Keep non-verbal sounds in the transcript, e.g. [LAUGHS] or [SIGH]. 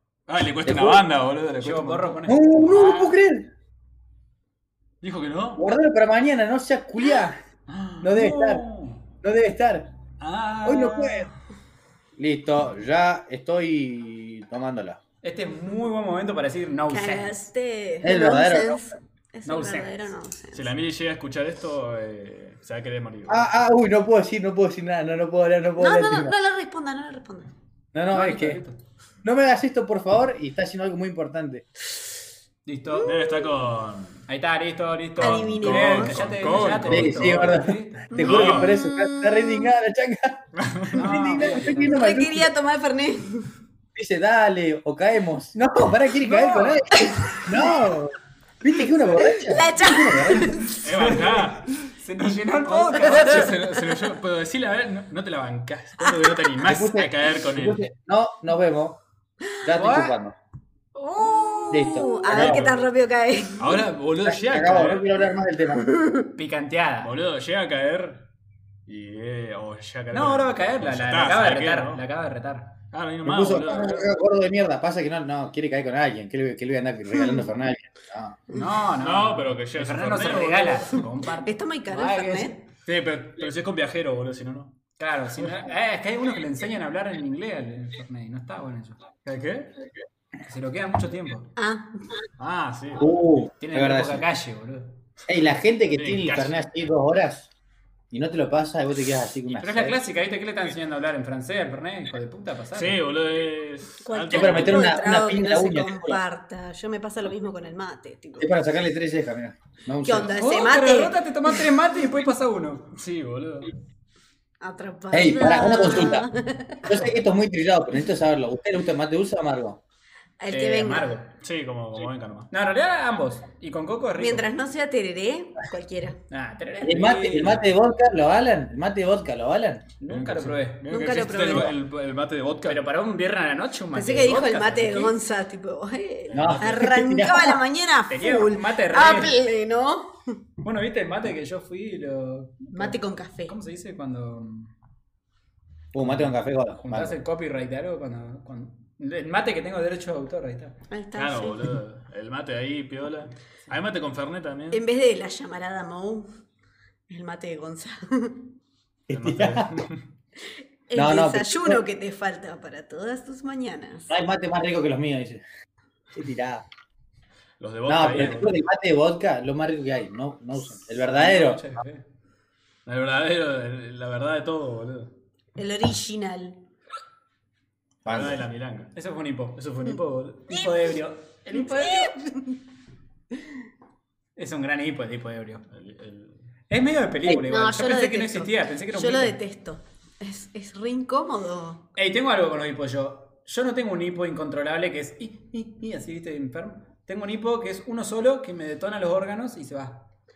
Ah, le cuesta Te una juro. banda, boludo. Le cuesta Llevo un porro, montón. pone. Oh, No, no, no puedo creer. Dijo que no. Guardalo para mañana, no seas culiá. No debe estar, no debe estar. Ah. Hoy no puede. Listo, ya estoy tomándola. Este es muy buen momento para decir no sense. Cagaste. Es el verdadero Nonsense. Es el Nonsense. verdadero nonsense. Si la Mili llega a escuchar esto, eh, se va a querer morir. Ah, ah, uy, no puedo decir, no puedo decir nada, no, no puedo hablar, no puedo No, hablar. no, no, no. no le responda, no le responda. No, no, es que. No me hagas esto, por favor, y está haciendo algo muy importante. ah. Listo. Debe estar con. Ahí está, listo, listo. Adivinemos. Eh, Callate, Con- callate. Sí, listo. sí, es verdad. Te juro No. que por eso está, está re indignada la chanca. Re [LAUGHS] indignada, estoy queriendo Yo matar. quería tomar Fernet. Dice, dale, o caemos. No, pará, quiere caer con él. No. ¿Viste que [LAUGHS] una borracha? [LAUGHS] La chapa. ¡Eh, bancá! [LAUGHS] Se nos llenó el Che, podcast. se, lo- se lo llevo. Pero decirle, a ver, no, no te la bancás. Tanto que no te animás Le puse- a caer con Le él. puse, No, nos vemos. Ya estoy What? chupando. Uh, Listo. A ver Acabo. qué tan rápido cae. Ahora, boludo, llega a Acabo, no caer. quiero hablar más del tema. [LAUGHS] Picanteada. Boludo, llega a caer. Y. Eh, o llega a caer. No, con- ahora va a caer. La, Ya la, está, la acaba de ¿sabes qué, retar. no? La acaba de retar. Ah, no, Me nomás, puso, boludo. "Ah, gordo de mierda. Pasa que no, no, quiere caer con alguien. ¿Qué le, qué le voy a andar regalando Fernández? No. No, no. No, pero que llegue El su Fernet no se Fernet, regala. se comparte. ¿Está muy caro Ah, el que es- Fernet? Sí, pero, pero si es con viajero, boludo, si no, no. Claro, si no- eh, es que hay unos que le enseñan a hablar en inglés al Fernet y no está bueno eso. ¿Qué? Se lo queda mucho tiempo. Ah, Ah, sí. Uh, Tiene es la verdad época eso. calle, boludo. Ey, la gente que Sí, tiene el casi. Fernández así dos horas y no te lo pasa y vos te quedas así con una. Pero es la sed. clásica, ¿viste? ¿Qué le están enseñando a hablar en francés al Fernet? Hijo de puta, pasar. Sí, boludo, es. cualquier para meter tipo de una- una trago que pinta no se uña, te juro. comparta. Yo me pasa lo mismo con el mate. tipo. Es para sacarle tres cejas, mirá. No, un ¿Qué solo. onda? Oh, Ese mate Rota, te tomás tres mates y después pasa uno. Sí, boludo. atrapado. Ey, pará, una consulta. Yo sé que esto es muy trillado, pero necesito saberlo. ¿Usted le gusta el mate dulce o amargo? [LAUGHS] El que Eh, venga. amargo. Sí, como, como venga nomás. No, en realidad ambos. Y con coco es rico. Mientras no sea tereré, cualquiera. Ah, tereré es ¿El mate, rico. el mate de vodka lo avalan? ¿El mate de vodka lo avalan? Nunca lo probé. Vieron que Nunca lo existe probé. El, el- el mate de vodka. Pero para un viernes a la noche, un mate. Pensé de que dijo vodka, el mate de ¿sabes qué? Gonza, tipo, eh, No. [LAUGHS] arrancaba la mañana [LAUGHS] Tenía full, un mate re- a pleno, Bueno, viste el mate que yo fui lo. mate con café. ¿Cómo se dice cuando Uh, mate con café, gordo. juntás el copyright de algo? Cuando, cuando- El mate que tengo derecho de autor, ahí está. Ahí está, Claro, sí. boludo. El mate ahí, piola. Hay mate con Fernet también. En vez de la llamarada Mou, [LAUGHS] el mate de Gonza. [LAUGHS] El mate de- El No, no, desayuno pero- que te falta para todas tus mañanas. No hay mate más rico que los míos, dice. Qué tirada. Los de No, vodka. pero el bien, tipo de mate de vodka, lo más rico que hay. No, no usan. El verdadero. Che, eh. El verdadero, el- la verdad de todo, boludo. El original. La verdad de la Banco. milanga. Eso fue un hipo. Eso fue un Mm. hipo, boludo. Hipo de ebrio. El hipo Eh, de ebrio. Es un gran hipo el hipo de ebrio. El- el- Es medio de película Ey, igual. Eh, no, yo, yo lo pensé que no detesto. existía, pensé que era un Yo lo mito. detesto. Es, es re incómodo. Ey, tengo algo con los hipos yo. Yo no tengo un hipo incontrolable que es i, i, i, así, viste, enfermo. Tengo un hipo que es uno solo que me detona los órganos y se va.